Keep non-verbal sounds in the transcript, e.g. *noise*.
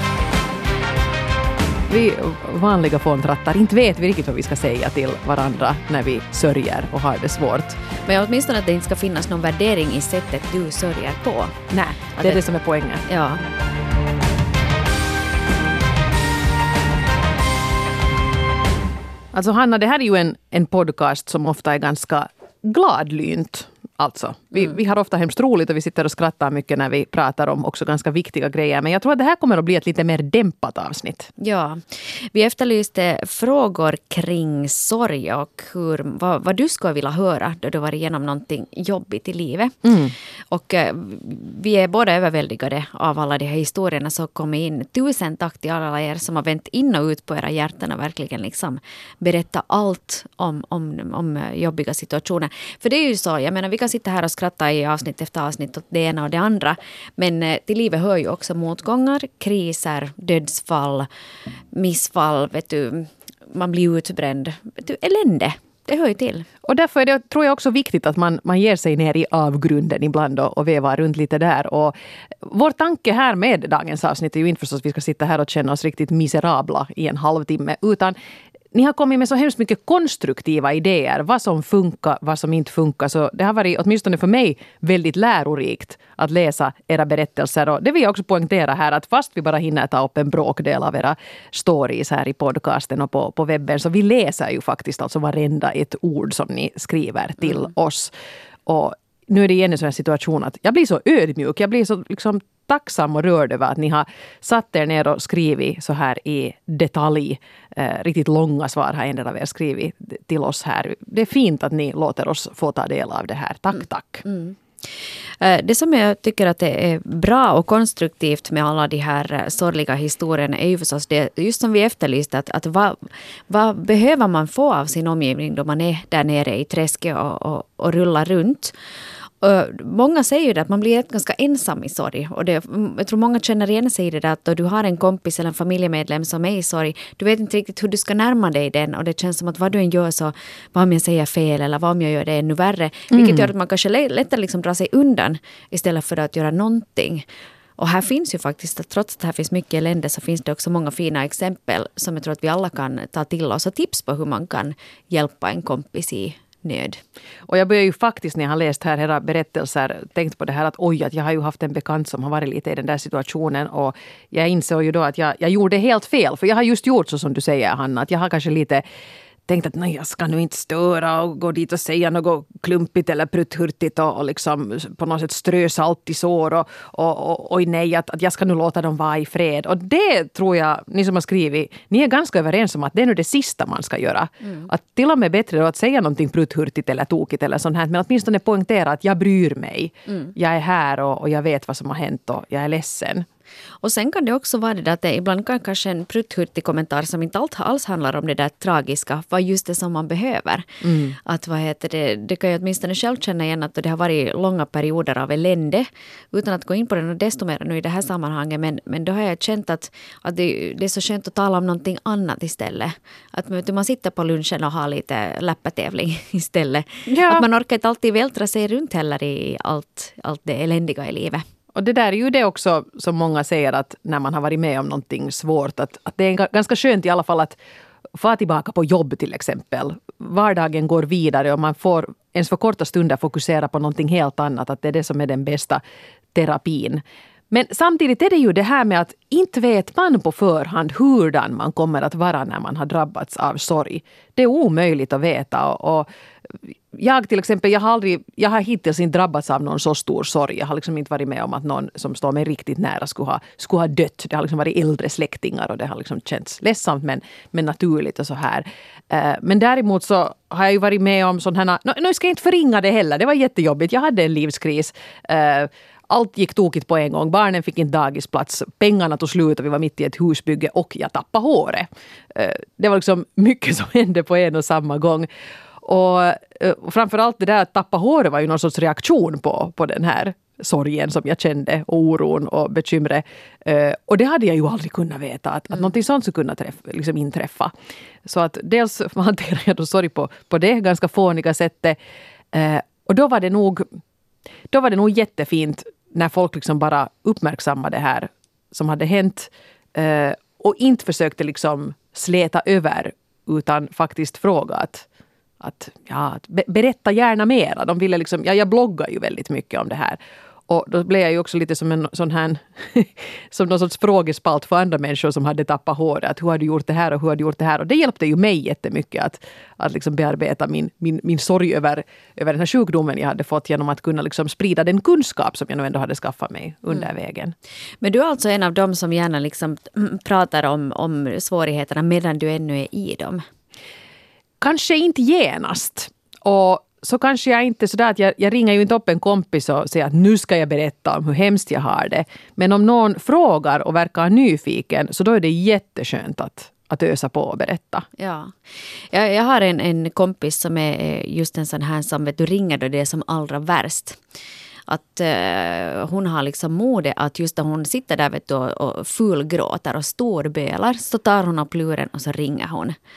Vi vanliga fåntrattar, inte vet vi riktigt vad vi ska säga till varandra när vi sörjer och har det svårt. Men åtminstone att det inte ska finnas någon värdering i sättet du sörjer på. Nej, det är det- det som är poängen. Ja. Alltså Hanna, det här är ju en, en podcast som ofta är ganska gladlynt. Alltså, vi, vi har ofta hemskt roligt och vi sitter och skrattar mycket när vi pratar om också ganska viktiga grejer. Men jag tror att det här kommer att bli ett lite mer dämpat avsnitt. ja. Vi efterlyste frågor kring sorg och hur, vad, vad du skulle vilja höra då du var igenom någonting jobbigt i livet. Och eh, vi är båda överväldigade av alla de här historierna som kommit in. Tusen tack till alla er som har vänt in och ut på era hjärtan och verkligen liksom berätta allt om, om, om eh, jobbiga situationer. För det är ju så, jag menar vi kan sitta här och skratta i avsnitt efter avsnitt åt det ena och det andra. Men eh, till livet hör ju också motgångar, kriser, dödsfall, missfall, vet du, man blir utbränd. Vet du, elände, det hör ju till. Och därför är det, tror jag också viktigt att man, man ger sig ner i avgrunden ibland och, och vevar runt lite där. Och vår tanke här med dagens avsnitt är ju inte förstås att vi ska sitta här och känna oss riktigt miserabla i en halvtimme. Utan ni har kommit med så hemskt mycket konstruktiva idéer. Vad som funkar, vad som inte funkar. Så det har varit, åtminstone för mig, väldigt lärorikt att läsa era berättelser. Och det vill jag också poängtera här att fast vi bara hinner ta upp en bråkdel av era stories här i podcasten och på, på webben så vi läser ju faktiskt alltså varenda ett ord som ni skriver till oss. Och nu är det igen en sån här situation att jag blir så ödmjuk. Jag blir så liksom tacksam och rörd över att ni har satt er ner och skrivit så här i detalj. Eh, riktigt långa svar har en del av er skrivit till oss här. Det är fint att ni låter oss få ta del av det här. Tack, tack. Eh, Eh, det som jag tycker att det är bra och konstruktivt med alla de här eh, sorgliga historierna är ju förstås det, just som vi efterlyste, att, att vad, vad behöver man få av sin omgivning då man är där nere i träsket och, och, och rullar runt. Många säger ju det att man blir ganska ensam i sorg. Och det, jag tror många känner igen sig i det där att då du har en kompis eller en familjemedlem som är i sorg, du vet inte riktigt hur du ska närma dig den och det känns som att vad du än gör så, vad om jag säger fel eller vad om jag gör det ännu värre. Vilket gör att man kanske lä- lättare liksom drar sig undan istället för att göra någonting. Och här finns ju faktiskt, trots att här finns mycket elände, så finns det också många fina exempel som jag tror att vi alla kan ta till oss och tips på hur man kan hjälpa en kompis i nöd. Och jag börjar ju faktiskt när jag har läst här era berättelser tänkt på det här att oj, att jag har ju haft en bekant som har varit lite i den där situationen och jag insåg ju då att jag, jag gjorde helt fel. För jag har just gjort så som du säger Hanna, att jag har kanske lite tänkt att nej, jag ska nu inte störa och gå dit och säga något klumpigt eller prutthurtigt och, och liksom på något sätt strö salt i sår och, och, och oj nej, att, att jag ska nu låta dem vara i fred. Och det tror jag, ni som har skrivit, ni är ganska överens om att det är nu det sista man ska göra. Att till och med bättre då att säga någonting prutthurtigt eller tokigt eller sånt här, men åtminstone poängtera att jag bryr mig. Jag är här och, och jag vet vad som har hänt och jag är ledsen. Och sen kan det också vara det där att det ibland kan kanske en prutthurtig kommentar som inte alls handlar om det där tragiska vara just det som man behöver. Att vad heter det, det kan jag åtminstone själv känna igen att det har varit långa perioder av elände utan att gå in på det desto mer nu i det här sammanhanget men, men då har jag känt att, att det, det är så skönt att tala om någonting annat istället. Att vet du, man sitter på lunchen och har lite läppatävling *laughs* istället. Ja. Att man orkar inte alltid vältra sig runt heller i allt, allt det eländiga i livet. Och det där är ju det också som många säger att när man har varit med om någonting svårt att, att det är ganska skönt i alla fall att få tillbaka på jobb till exempel. Vardagen går vidare och man får ens för korta stunder fokusera på någonting helt annat. Att det är det som är den bästa terapin. Men samtidigt är det ju det här med att inte vet man på förhand hurdan man kommer att vara när man har drabbats av sorg. Det är omöjligt att veta. Och, och jag till exempel, jag har, aldrig, jag har hittills inte drabbats av någon så stor sorg. Jag har liksom inte varit med om att någon som står mig riktigt nära skulle ha, skulle ha dött. Det har liksom varit äldre släktingar och det har liksom känts ledsamt men, men naturligt och så här. Eh, men däremot så har jag ju varit med om sådana här... Nu ska jag inte förringa det heller, det var jättejobbigt. Jag hade en livskris. Eh, allt gick tokigt på en gång. Barnen fick inte dagisplats. Pengarna tog slut och vi var mitt i ett husbygge och jag tappade håret. Eh, Det var liksom *laughs* mycket som hände på en och samma gång. Och, eh, och framförallt det där att tappa håret var ju någon sorts reaktion på, på den här sorgen som jag kände och oron och bekymret. Eh, och det hade jag ju aldrig kunnat veta att, att någonting sånt skulle kunna träffa, liksom inträffa. Så att dels *laughs* hanterade jag då sorg på, på det ganska fåniga sättet. Eh, och då var det nog då var det nog jättefint när folk liksom bara uppmärksammade det här som hade hänt eh, och inte försökte liksom släta över utan faktiskt fråga att, att, ja, berätta gärna mera. De ville liksom, ja, jag bloggar ju väldigt mycket om det här. Och då blev jag ju också lite som en sån här, *laughs* som någon sorts frågespalt för andra människor som hade tappat håret. hur har du gjort det här och hur har du gjort det här? Och det hjälpte ju mig jättemycket att, att liksom bearbeta min, min, min sorg över, över den här sjukdomen jag hade fått genom att kunna liksom sprida den kunskap som jag nu ändå hade skaffat mig under mm. vägen. Men du är alltså en av dem som gärna liksom pratar om, om svårigheterna medan du ännu är i dem? Kanske inte genast. Och så kanske jag inte sådär att jag, jag ringer ju inte upp en kompis och säger att nu ska jag berätta om hur hemskt jag har det. Men om någon frågar och verkar nyfiken så då är det jätteskönt att, att ösa på och berätta. Ja. Jag, jag har en, en kompis som är eh, just en sån här som vet du, ringer då det är som allra värst att uh, hon har liksom mode att just när hon sitter där vet du, och, och fulgråter och storbölar så tar hon upp luren och så ringer hon.